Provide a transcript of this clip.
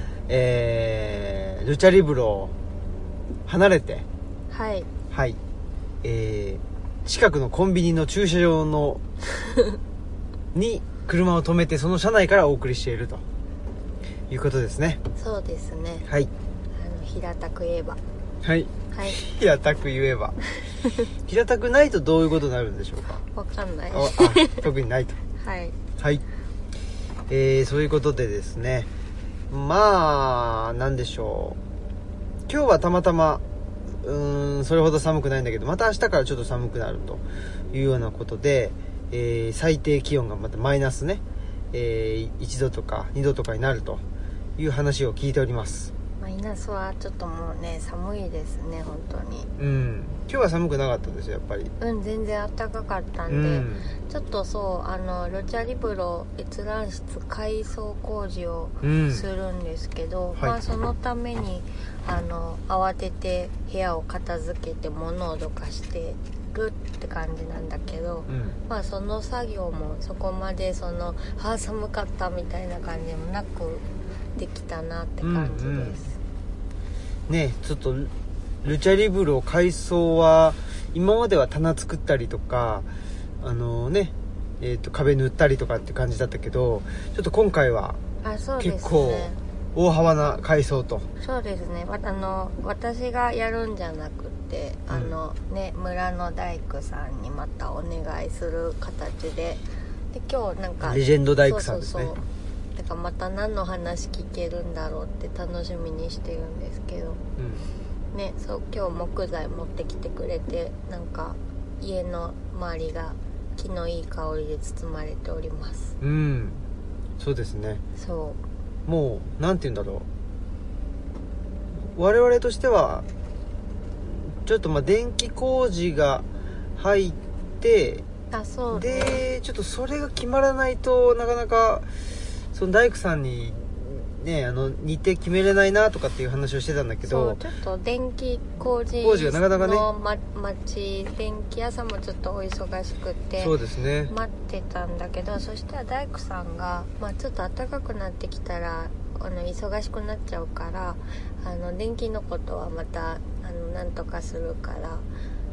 えー、ルチャリブロを離れてはい。はいえー、近くのコンビニの駐車場 のに車を止めてその車内からお送りしているということですねそうですね。はいあの平たく言えば。はいはい。平たく言え ば平たくないとどういうことになるんでしょうかわかんない。あはあ特にないとい。はいえー、そういうことでですねまあなんでしょう今日はたまたまうーんそれほど寒くないんだけどまた明日からちょっと寒くなるというようなことで、えー最低気温がまたマイナスね、えー1度とか2度とかになるという話を聞いておりますマイナスはちょっともうね寒いですね本当に。うん今日は寒くなかったですよやっぱりうん全然暖かかったうんで、んちょっとそうあのルチャリブロ閲覧室改装工事をうんするんですけど、はいまあそのためにあの慌てて部屋を片付けて物をどかしてるって感じなんだけど。うんまあその作業もそこまでそのああ寒かったみたいな感じもなくできたなって感じです、ねちょっとルルチャリブロ改装は今までは棚作ったりとかあのねえー、と壁塗ったりとかって感じだったけどちょっと今回はあそうですね結構大幅な改装とそうですねわあの私がやるんじゃなくてあの、ね村の大工さんにまたお願いする形でで今日なんかレジェンド大工さんですねそうそうそうだからまた何の話聞けるんだろうって楽しみにしてるんですけどねそう今日木材持ってきてくれてなんか家の周りが木のいい香りで包まれておりますうん、うん、そうですねそもうなんて言うんだろう我々としてはちょっとまあ電気工事が入ってうあそうねでちょっとそれが決まらないとなかなかその大工さんにねあの日程決めれないなとかっていう話をしてたんだけそうどちょっと電気工事工事がなかなかねの、ま、町電気屋さんもちょっとお忙しくてそうですね待ってたんだけどそしたら大工さんが、まあ、ちょっと暖かくなってきたらあの忙しくなっちゃうからあの電気のことはまたあのなんとかするから